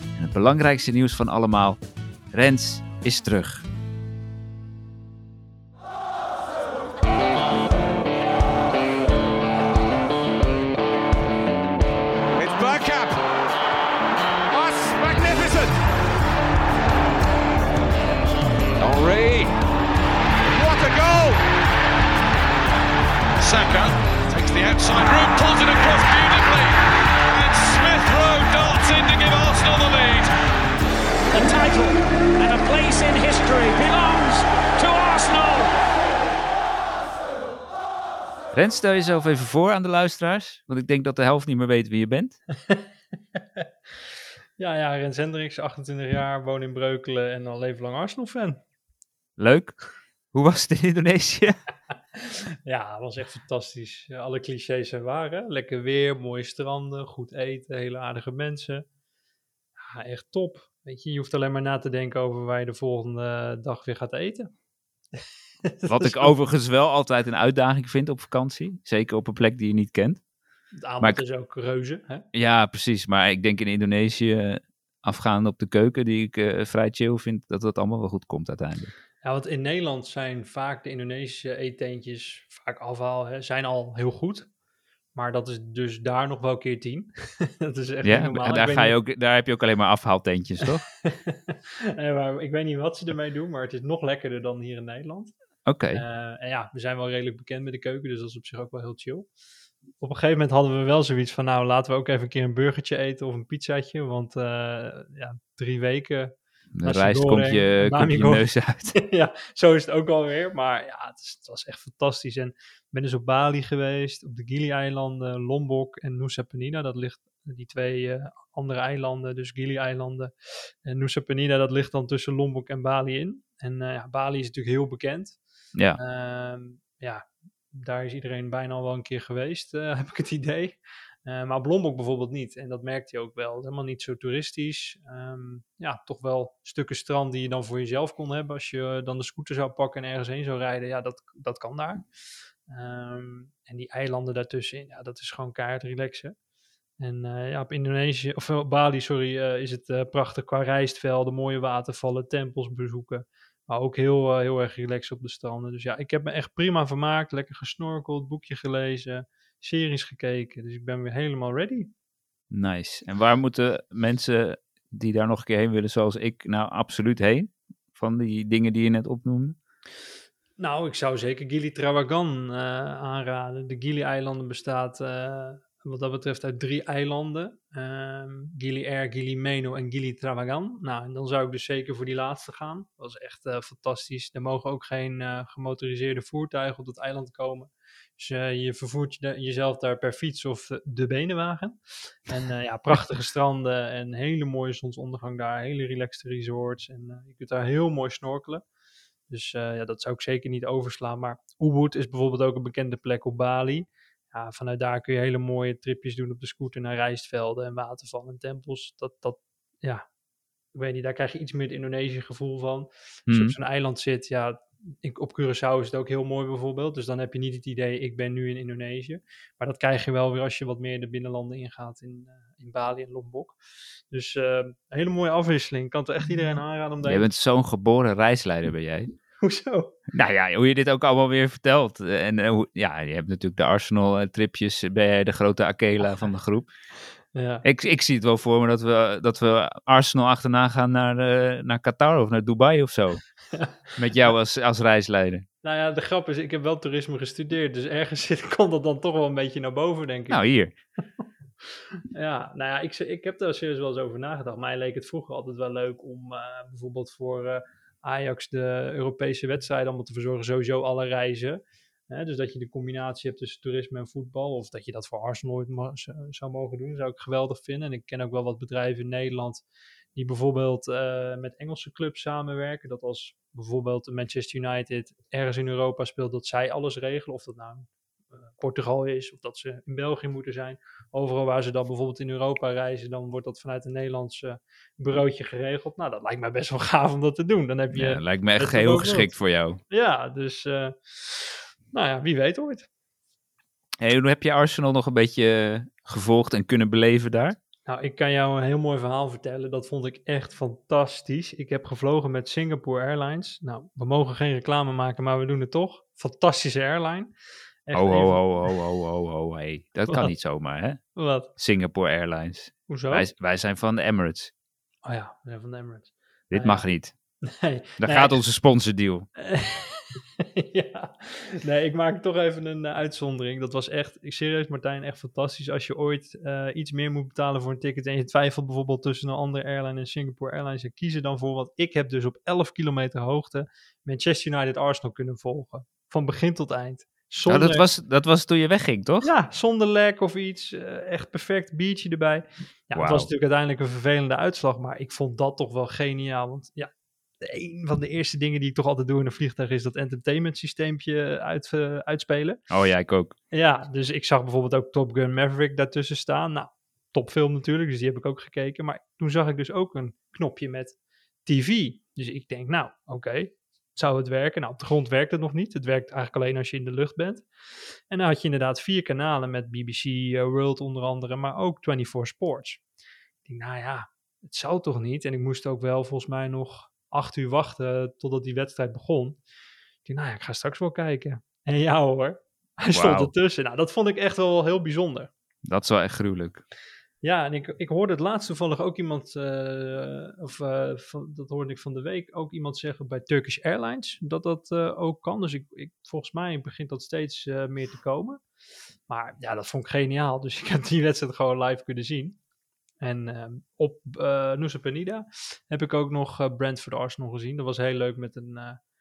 En het belangrijkste nieuws van allemaal: Rens is terug. It's Bergkamp. That's magnificent. Henri. What a goal. Saka takes the outside route, pulls it across beautifully. And Smith Rowe darts in to give Arsenal the lead. The title and a place in history belongs to Arsenal. Rens, stel jezelf even voor aan de luisteraars. Want ik denk dat de helft niet meer weet wie je bent. ja, ja, Rens Hendricks, 28 jaar, woon in Breukelen en al leven lang Arsenal-fan. Leuk. Hoe was het in Indonesië? Ja, was echt fantastisch. Ja, Alle clichés zijn waar, hè? Lekker weer, mooie stranden, goed eten, hele aardige mensen. Ja, echt top. Weet je, je hoeft alleen maar na te denken over waar je de volgende dag weer gaat eten. Wat ik overigens wel altijd een uitdaging vind op vakantie. Zeker op een plek die je niet kent. Het aanbod maar ik- is ook reuze, hè? Ja, precies. Maar ik denk in Indonesië, eh, afgaande op de keuken, die ik eh, vrij chill vind, dat dat allemaal wel goed komt uiteindelijk. Ja, want in Nederland zijn vaak de Indonesische eetentjes, vaak afhaal, hè, zijn al heel goed. Maar dat is dus daar nog wel keer tien. dat is echt niet Ja, normaal. en Ik daar, weet ga je niet- ook, daar heb je ook alleen maar afhaaltentjes, toch? Eh, maar ik weet niet wat ze ermee doen, maar het is nog lekkerder dan hier in Nederland. Oké. Eh, en ja, we zijn wel redelijk bekend met de keuken, dus dat is op zich ook wel heel chill. Op een gegeven moment hadden we wel zoiets van, nou laten we ook even een keer een burgertje eten of een pizzaatje. Want eh, ja, drie weken, de als je rijst komt je, doorheen- komt je Bamigo. neus uit. ja, zo is het ook alweer. Maar ja, het, is- het was echt fantastisch. En ik ben dus op Bali geweest, op de Gili-eilanden, Lombok en Nusa Penida. Dat ligt, die twee eh, andere eilanden, dus Gili-eilanden en Nusa Penida, dat ligt dan tussen Lombok en Bali in. En eh, ja, Bali is natuurlijk heel bekend. Ja, Ehm, ja, daar is iedereen bijna al wel een keer geweest, eh, heb ik het idee. Eh, maar op Lombok bijvoorbeeld niet. En dat merkte je ook wel. Helemaal niet zo toeristisch. Ehm, ja, toch wel stukken strand die je dan voor jezelf kon hebben. Als je eh, dan de scooter zou pakken en ergens heen zou rijden. Ja, dat, dat kan daar. Ehm, en die eilanden daartussenin, ja, dat is gewoon keihard relaxen. En eh, ja, op Indonesië, of eh, op Bali, sorry, eh, is het eh, prachtig qua rijstvelden, mooie watervallen, tempels bezoeken. Maar ook heel, eh, heel erg relaxed op de stranden. Dus ja, ik heb me echt prima vermaakt. Lekker gesnorkeld, boekje gelezen, series gekeken. Dus ik ben weer helemaal ready. nice. En waar moeten mensen die daar nog een keer heen willen, zoals ik, nou absoluut heen? Van die dingen die je net opnoemde? Nou, ik zou zeker Gili Trawagan eh, aanraden. De Gili-eilanden bestaat eh, wat dat betreft uit drie eilanden. Ehm, Gili Air, Gili Meno en Gili Trawagan. Nou, en dan zou ik dus zeker voor die laatste gaan. Dat is echt eh, fantastisch. Er mogen ook geen eh, gemotoriseerde voertuigen op dat eiland komen. Dus eh, je vervoert je da- jezelf daar per fiets of eh, de benenwagen. En eh, ja, prachtige stranden en hele mooie zonsondergang daar. Hele relaxte resorts. En eh, je kunt daar heel mooi snorkelen. Dus eh, ja, dat zou ik zeker niet overslaan. Maar Ubud is bijvoorbeeld ook een bekende plek op Bali. Ja, vanuit daar kun je hele mooie tripjes doen op de scooter naar rijstvelden en watervallen en tempels. Dat, dat ja, ik weet niet, daar krijg je iets meer het Indonesië gevoel van. Als je Mhm. op zo'n eiland zit, ja, ik, op Curaçao is het ook heel mooi bijvoorbeeld. Dus dan heb je niet het idee, ik ben nu in Indonesië. Maar dat krijg je wel weer als je wat meer de binnenlanden ingaat in, eh, in Bali en Lombok. Dus eh, een hele mooie afwisseling. Ik kan het echt iedereen aanraden om daar... Jij bent zo'n geboren reisleider, ben jij? Hoezo? Nou ja, hoe je dit ook allemaal weer vertelt. Eh, En eh, hoe- ja, je hebt natuurlijk de Arsenal-tripjes. Ben jij de grote Akela van de groep? Ja. Ik, ik zie het wel voor me dat we, dat we Arsenal achterna gaan naar, eh, naar Qatar of naar Dubai of zo. Met jou als, als reisleider. Nou ja, de grap is, ik heb wel toerisme gestudeerd, dus ergens zit, komt dat dan toch wel een beetje naar boven, denk ik. Nou, hier. Ja, nou ja, ik, z- ik heb daar serieus wel eens over nagedacht. Mij leek het vroeger altijd wel leuk om eh, bijvoorbeeld voor eh, Ajax de Europese wedstrijden allemaal te verzorgen, sowieso alle reizen. Hè, dus dat je de combinatie hebt tussen toerisme en voetbal, of dat je dat voor Arsenal ooit ma- z- zou mogen doen, zou ik geweldig vinden. En ik ken ook wel wat bedrijven in Nederland die bijvoorbeeld eh, met Engelse clubs samenwerken. Dat als bijvoorbeeld Manchester United ergens in Europa speelt, dat zij alles regelen. Of dat nou eh, Portugal is of dat ze in België moeten zijn. Overal waar ze dan bijvoorbeeld in Europa reizen, dan wordt dat vanuit een Nederlands eh, bureautje geregeld. Nou, dat lijkt mij best wel gaaf om dat te doen. Dan heb je, Ja, ja, lijkt me echt het heel ook geschikt voor jou. dus eh, nou ja, wie weet ooit. Hey, hoe heb je Arsenal nog een beetje eh, gevolgd en kunnen beleven daar? Nou, ik kan jou een heel mooi verhaal vertellen. Dat vond ik echt fantastisch. Ik heb gevlogen met Singapore Airlines. Nou, we mogen geen reclame maken, maar we doen het toch. Fantastische airline. Echt oh, een oh, van- oh, oh, oh, oh, oh, hey. Dat kan Wat? niet zomaar, hè? Wat? Singapore Airlines. Hoezo? Wij, wij zijn van de Emirates. Oh ja, we zijn van de Emirates. Dit Ah, mag niet. Nee, Daar nee, gaat onze sponsordeal. Nou, ja. Nee, ik maak toch even een eh, uitzondering. Dat was echt, ik serieus Martijn, echt fantastisch. Als je ooit eh, iets meer moet betalen voor een ticket en je twijfelt bijvoorbeeld tussen een andere airline en Singapore Airlines, en kies er dan voor. Want ik heb dus op 11 kilometer hoogte Manchester United Arsenal kunnen volgen. Van begin tot eind. Nou, Zonder, dat, was, dat was toen je wegging, toch? ja, zonder lek of iets. eh, echt perfect biertje erbij. Ja, Wauw. het was natuurlijk uiteindelijk een vervelende uitslag, maar ik vond dat toch wel geniaal. Want ja, een van de eerste dingen die ik toch altijd doe in een vliegtuig is dat entertainment systeempje uit, eh, uitspelen. Oh ja, ik ook. Ja, dus ik zag bijvoorbeeld ook Top Gun Maverick daartussen staan. Nou, topfilm natuurlijk, dus die heb ik ook gekeken. Maar toen zag ik dus ook een knopje met TV. Dus ik denk, nou, oké, zou het werken? Nou, op de grond werkt het nog niet. Het werkt eigenlijk alleen als je in de lucht bent. En dan had je inderdaad vier kanalen met BBC eh, World onder andere, maar ook 24 Sports. Ik denk, nou ja, het zou toch niet? En ik moest ook wel volgens mij nog acht uur wachten totdat die wedstrijd begon. Ik denk, nou ja, ik ga straks wel kijken. En ja hoor, hij stond Wauw. ertussen. Nou, dat vond ik echt wel heel bijzonder. Dat is wel echt gruwelijk. Ja, en ik, ik hoorde het laatst toevallig ook iemand, eh, of eh, van, dat hoorde ik van de week, ook iemand zeggen bij Turkish Airlines dat dat eh, ook kan. Dus ik, ik, volgens mij begint dat steeds eh, meer te komen. Maar ja, dat vond ik geniaal. Dus ik heb die wedstrijd gewoon live kunnen zien. En ehm, op eh Noosa Penida heb ik ook nog eh, Brentford Arsenal gezien. Dat was heel leuk met een eh,